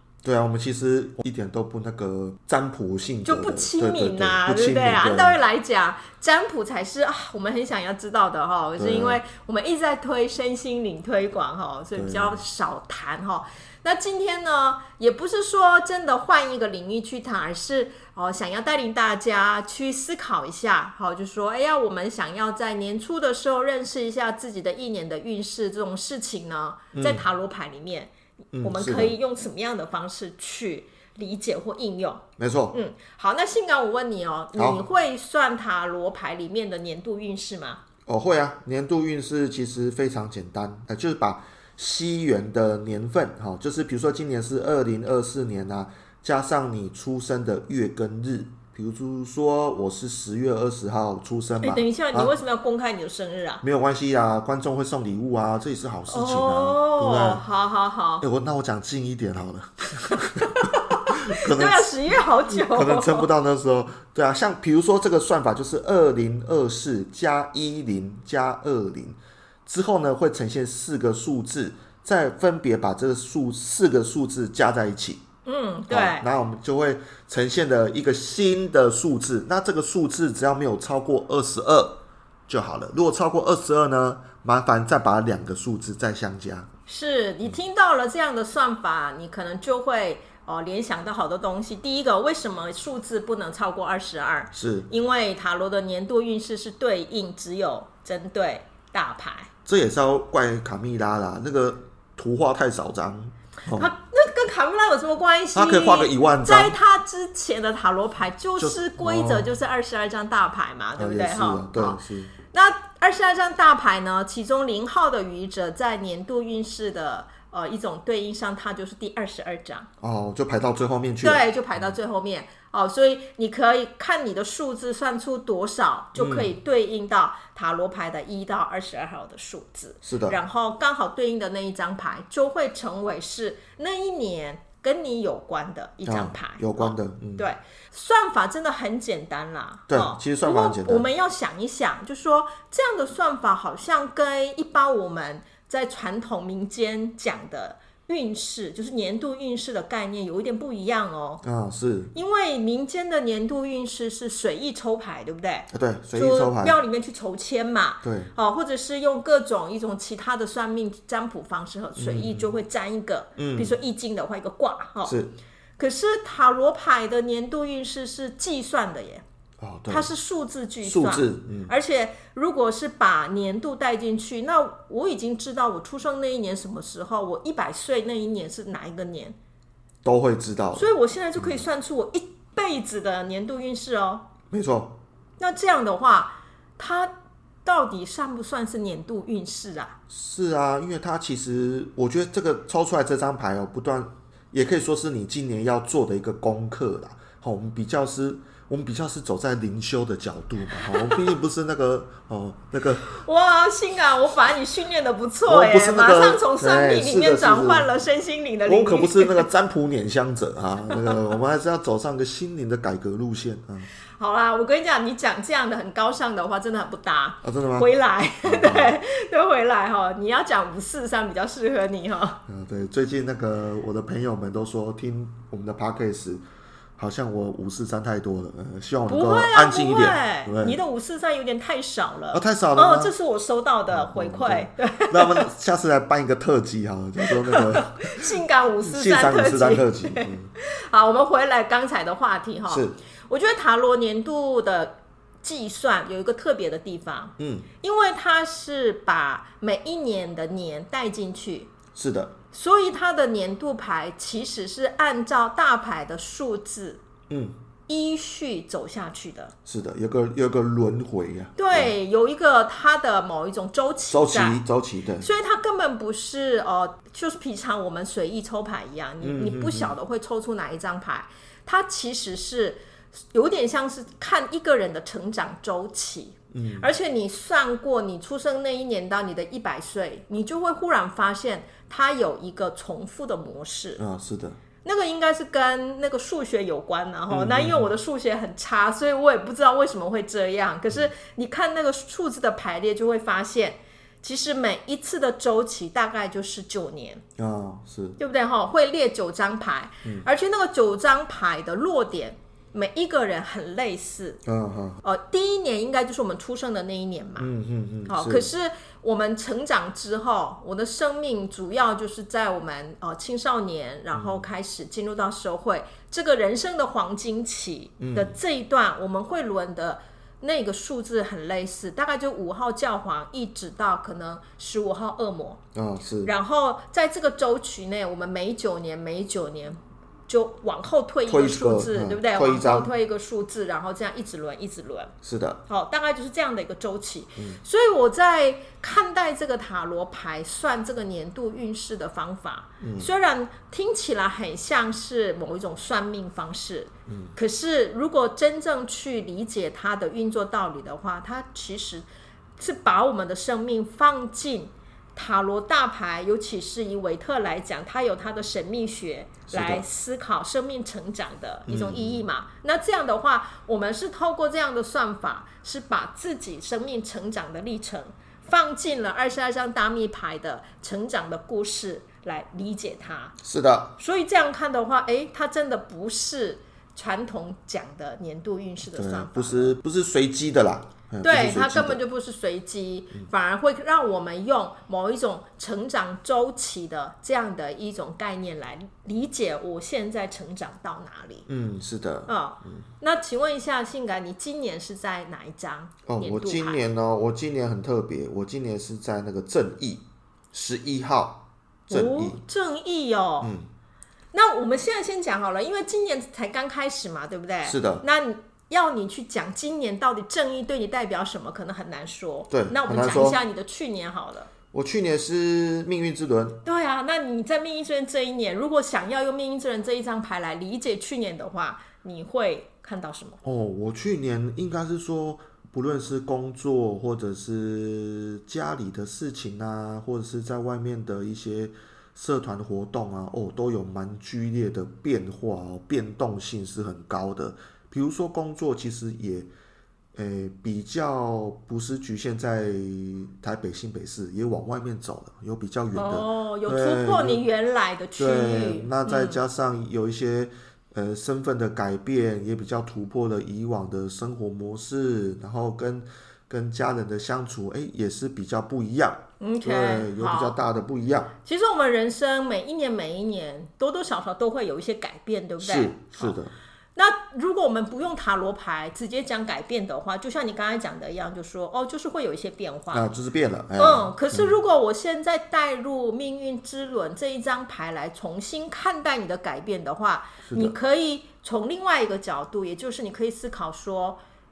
对啊，我们其实一点都不那个占卜性格就的，不亲民呐、对对对不对不亲民对啊？按对道理来讲，占卜才是啊，我们很想要知道的哈、对啊是因为我们一直在推身心灵推广哈、所以比较少谈哈、那今天呢，也不是说真的换一个领域去谈，而是哦，想要带领大家去思考一下，好、就说哎呀，我们想要在年初的时候认识一下自己的一年的运势这种事情呢，在塔罗牌里面，嗯我们是的可以用什么样的方式去理解或应用？没错，嗯，好，那性感，我问你哦，好你会算塔罗牌里面的年度运势吗？哦，会啊，年度运势其实非常简单，呃，就是把西元的年份，哈、就是比如说今年是二零二四年啊，加上你出生的月跟日，比如说我是十月二十号出生哎、嘛，等一下，啊你为什么要公开你的生日啊？没有关系啊，观众会送礼物啊，这也是好事情啊，对不对？哦，好好好，哎、我那我讲近一点好 了， 可对能啊，十月好久、 可能哦，撑不到那时候。对啊，像比如说这个算法就是二零二四加一零加二零之后呢，会呈现四个数字，再分别把这个数四个数字加在一起。嗯，好对，然后我们就会呈现的一个新的数字。那这个数字只要没有超过二十二就好了。如果超过二十二呢，麻烦再把两个数字再相加。是你听到了这样的算法，你可能就会哦联想到好多东西。第一个，为什么数字不能超过二十二？是，因为塔罗的年度运势是对应只有针对大牌。这也是要怪卡蜜拉啦，那个图画太少张。哦他那跟卡蜜拉有什么关系？他可以画个一万张在他之前的塔罗牌就是就规则，哦就是二十二张大牌嘛，对不对？也是哈啊，，对好，是，那二十二张大牌呢，其中零号的愚者在年度运势的呃一种对应上，它就是第二十二章。哦，就排到最后面去了。对，就排到最后面哦，所以你可以看你的数字算出多少，就可以对应到塔罗牌的一到二十二号的数字，是的，然后刚好对应的那一张牌就会成为是那一年跟你有关的一张牌啊，有关的，嗯，对，算法真的很简单啦。对哦其实算法很简单不过我们要想一想，就说这样的算法好像跟一般我们在传统民间讲的运势，就是年度运势的概念有一点不一样哦。啊，是，因为民间的年度运势是随意抽牌，对不对？啊对，随意就抽牌，庙里面去抽签嘛。对，哦，或者是用各种一种其他的算命占卜方式嗯和随意就会占一个，嗯，比如说易经的话一个卦哈、哦。是，可是塔罗牌的年度运势是计算的耶，哦，它对，是数字计数算，字，嗯，而且如果是把年度带进去，那我已经知道我出生那一年什么时候，我一百岁那一年是哪一个年，都会知道，所以我现在就可以算出我一辈子的年度运势哦。没错，那这样的话，它到底算不算是年度运势啊？是啊，因为它其实我觉得这个抽出来这张牌哦，不断也可以说是你今年要做的一个功课啦。哦好，我们比较是，我们比较是走在灵修的角度嘛，哦好，我们毕竟不是那个哦那个哇，幸啊，我把你训练的不错耶，我不是那个马上从生命里哎是的面转换了身心灵的领域。我可不是那个占卜碾香者啊，那个我们还是要走上个心灵的改革路线啊好啦，我跟你讲，你讲这样的很高尚的话，真的很不搭。啊，真的吗？回来， 对，都回来哈、你要讲五四三比较适合你哈、嗯，对，最近那个我的朋友们都说听我们的 podcast，好像我五四三太多了，呃，希望我能不够会啊，安静一不点，对会，不你对？的五四三有点太少了。哦，太少了哦，吗？嗯这是我收到的回馈，那我们下次来办一个特辑好了，就说那个 性感五四信三三五特四三辑。特辑，嗯好，我们回来刚才的话题哈、是，我觉得塔罗年度的计算有一个特别的地方，嗯，因为它是把每一年的年带进去，是的，所以它的年度牌其实是按照大牌的数字嗯，依序走下去的。是的，有个有个轮回呀、对，有一个它的某一种周期周期在，周期对，所以它根本不是呃，就是平常我们随意抽牌一样，你嗯你不晓得会抽出哪一张牌，它其实是有点像是看一个人的成长周期。嗯，而且你算过你出生那一年到你的一百岁，你就会忽然发现它有一个重复的模式。啊、是的，那个应该是跟那个数学有关、啊然后、嗯那因为我的数学很差，所以我也不知道为什么会这样。可是你看那个数字的排列，就会发现，其实每一次的周期大概就是九年，啊、是对不对？哈，会列九张牌，而且那个九张牌的落点，每一个人很类似。啊哈，呃，第一年应该就是我们出生的那一年嘛。嗯嗯好，嗯，可是是我们成长之后，我的生命主要就是在我们呃青少年，然嗯后开始进入到社会、这个人生的黄金期嗯的这一段，我们会轮的那个数字很类似，大概就五号教皇一直到可能十五号恶魔，啊、是然后在这个周期内，我们每九年每九年就往后退一退个一数个字，嗯对不对？退一往后张退一个数字，然后这样一直轮一直轮。是的，好，大概就是这样的一个周期。所以我在看待这个塔罗牌算这个年度运势的方法，虽然听起来很像是某一种算命方式，可是如果真正去理解它的运作道理的话，它其实是把我们的生命放进。塔罗大牌，尤其是以维特来讲，它有它的神秘学是的嗯来思考生命成长的一种意义嘛。那这样的话，我们是透过这样的算法，是把自己生命成长的历程放进了二十二张大密牌的成长的故事来理解它。是的，所以这样看的话，诶，它真的不是传统讲的年度运势的对算法，，嗯不是不是随机的啦，嗯不对，是随它机根的本就不是随机，反而会让我们用某一种成长周期的这样的一种概念来理解我现在成长到哪里。嗯，是的，嗯，那请问一下，性感，你今年是在哪一张哦，呃年我度今牌年呢、我今年很特别，我今年是在那个正义十一号正义嗯哦，正义哦。那我们现在先讲好了，因为今年才刚开始嘛，对不对？是的。那你要你去讲今年到底正义对你代表什么，可能很难说。对那我们很难讲一说下你的去年好了。我去年是命运之轮，对啊，那你在命运之轮这一年，如果想要用命运之轮这一张牌来理解去年的话，你会看到什么？哦，我去年应该是说，不论是工作或者是家里的事情啊，或者是在外面的一些社团活动啊，哦，都有蛮剧烈的变化哦，变动性是很高的。比如说工作，其实也，呃，比较不是局限在台北新北市，也往外面走了，有比较远的。哦，有对突破你原来的区对域，，那再加上有一些、呃身份的改变，也比较突破了以往的生活模式，然后跟跟家人的相处，哎，也是比较不一样。对， OK，有比较好。大的不一样。其实我们人生每一年每一年多多少少都会有一些改变，对不对？是好是的，那如果我们不用塔罗牌直接讲改变的话，就像你刚才讲的一样，就说哦，就是会有一些变化。啊，就是变了。哎、嗯，可是如果我现在带入命运之轮这一张牌来重新看待你的改变的话，是的你可以从另外一个角度，也就是你可以思考说，